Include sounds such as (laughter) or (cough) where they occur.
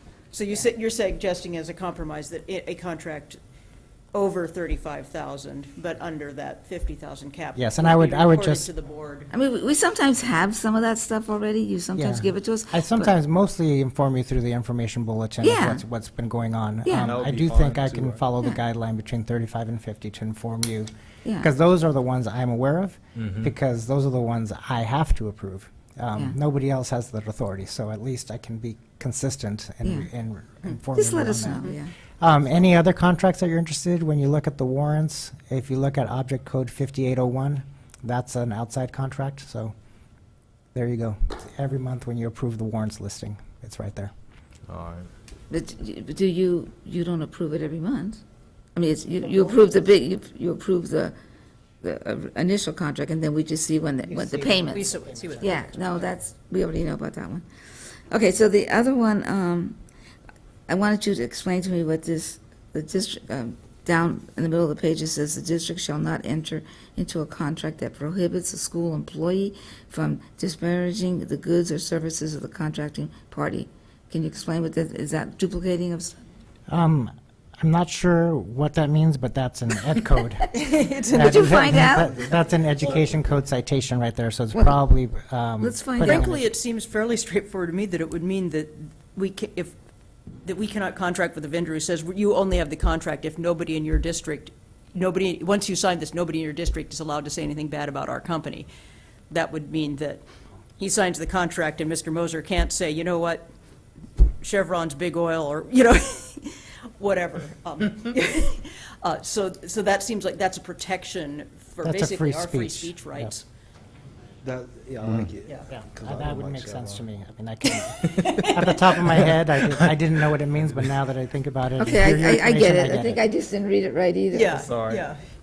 So you said, you're suggesting as a compromise that i- a contract over thirty-five thousand, but under that fifty thousand cap. Yes, and I would- be I would reported just- To the board. I mean, we- we sometimes have some of that stuff already. You sometimes Yeah. give it to us. I but- sometimes mostly inform you through the information bulletin of Yeah. what's, what's been going on. Yeah. Um, That would I be do think fine, I too, can right? follow the guideline between thirty-five and fifty to inform you. Yeah. Because those are the ones I'm aware of, Mm-hmm. because those are the ones I have to approve. Um, Yeah. Nobody else has that authority, so at least I can be consistent and, Yeah. Mm-hmm. and inform Just you let on us that. know, yeah. Um, any other contracts that you're interested, when you look at the warrants, if you look at object code fifty-eight oh one, that's an outside contract, so there you go. Every month when you approve the warrants listing, it's right there. All right. But y- do you, you don't approve it every month? I mean, it's, you you approve the big, you- you approve the, the uh, initial contract, and then we just see when, the- what the We payments. so- see what Yeah, no, that's, we already know about that one. Okay, so the other one, um, I wanted you to explain to me what this, the district, um, down in the middle of the page, it says, "The district shall not enter into a contract that prohibits a school employee from disparaging the goods or services of the contracting party." Can you explain what that, is that duplicating of, s- Um, I'm not sure what that means, but that's an (laughs) ed code. Did you find out? That's an education code citation right there, so it's Well, probably, um. let's find putting out. it- Frankly, it seems fairly (laughs) straightforward to me that it would mean that we, ca- if, that we cannot contract with a vendor who says, you only have the contract if nobody in your district, nobody, once you sign this, nobody in your district is allowed to say anything bad about our company. That would mean that he signs the contract and Mr. Moser can't say, you know what, Chevron's Big Oil, or, you know, (laughs) whatever. Um, (laughs) uh, So, so that seems like that's a protection for That's a basically free our free speech, speech yeah. rights. That, yeah, I like it. Yeah. Yeah, 'Cause I that don't would like make sense to Chevron. me. I mean, I can, at the top of (laughs) my head, I, did- I didn't know what it means, but now that I think about it. (laughs) okay, through your I- I, I get information, it. I think I just didn't read it right either. Yeah, Sorry. yeah.